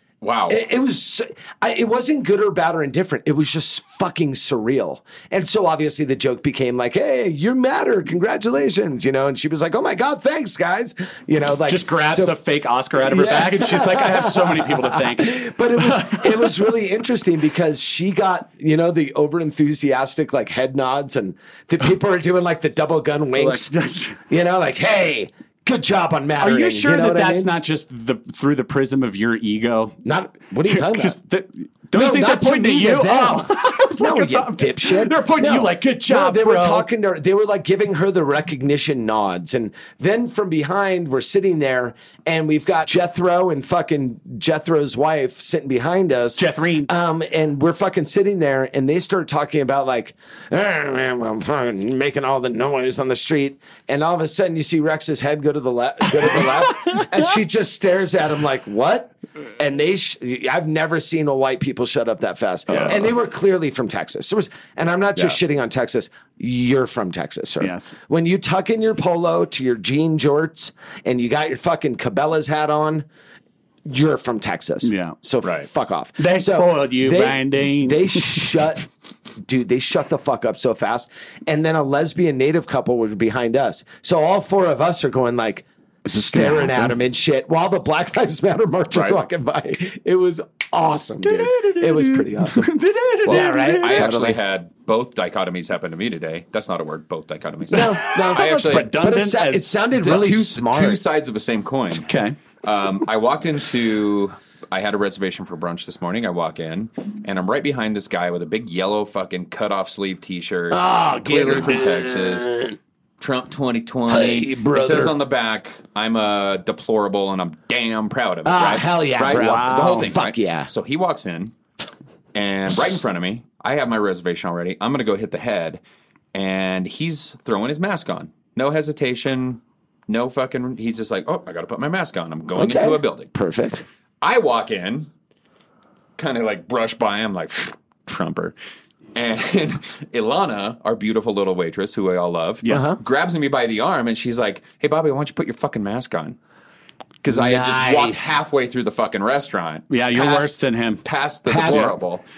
Wow. it, it was. so- I, it wasn't good or bad or indifferent. It was just fucking surreal. And so obviously the joke became like, "Hey, you matter. Congratulations," you know. And she was like, "Oh my god, thanks, guys." You know, like just grabs so- a fake Oscar out of her Yeah. bag and she's like, I have so many people to thank. But it was it was really interesting because she got you know the over enthusiastic like head nods and the people are doing like the double gun winks, you know, like "Hey, good job on mattering." Are you sure know that what I that's mean? not just the through the prism of your ego? Not what are you talking 'Cause about? the- don't you think they're not to pointing me, at to you? them. Oh, I was no, like, I you thought- dipshit. They're pointing at you like, good job, No, they were bro. talking to her. They were like giving her the recognition nods. And then from behind, we're sitting there and we've got Jethro and fucking Jethro's wife sitting behind us. Jethreen. Um, and we're fucking sitting there and they start talking about like, "Eh, man, I'm fucking making all the noise on the street. And all of a sudden you see Rex's head go to the left, go to the left. and she just stares at him like, what? And they, sh- I've never seen a white people shut up that fast. And they were clearly from Texas. There was, and I'm not just shitting on Texas. You're from Texas, sir. Yes. When you tuck in your polo to your jean jorts and you got your fucking Cabela's hat on, you're from Texas. Yeah. So Right. fuck off. They So spoiled you, they- Brandine. They shut, dude, they shut the fuck up so fast. And then a lesbian native couple were behind us. So all four of us are going like staring at him and shit while the Black Lives Matter march was Right. walking by. It was awesome, dude. It was pretty awesome. yeah, right? I Totally. actually had both dichotomies happen to me today. That's not a word. Both dichotomies. No, no, I actually but, it, sa- redundant it as- sounded the really two, smart. two sides of the same coin. Okay. Um, I walked into. I had a reservation for brunch this morning. I walk in, and I'm right behind this guy with a big yellow fucking cut off sleeve T-shirt. Ah, clearly get from it. Texas. Trump 2020. Hey, it brother. says on the back, "I'm a deplorable, and I'm damn proud of it." Ah, right? hell yeah, right? bro. Oh, The whole thing. Fuck right? yeah. So he walks in, and right in front of me, I have my reservation already. I'm gonna go hit the head, and he's throwing his mask on. no hesitation, no fucking. He's just like, oh, I got to put my mask on. I'm going into a building. Perfect. I walk in, kind of like brush by him, like Trumper. And Ilana, our beautiful little waitress, who we all love, Yes. Uh-huh. grabs me by the arm and she's like, "Hey, Bobby, why don't you put your fucking mask on?" Because I had just walked Nice. halfway through the fucking restaurant. Yeah, you're past- worse than him. Past the Past- deplorable.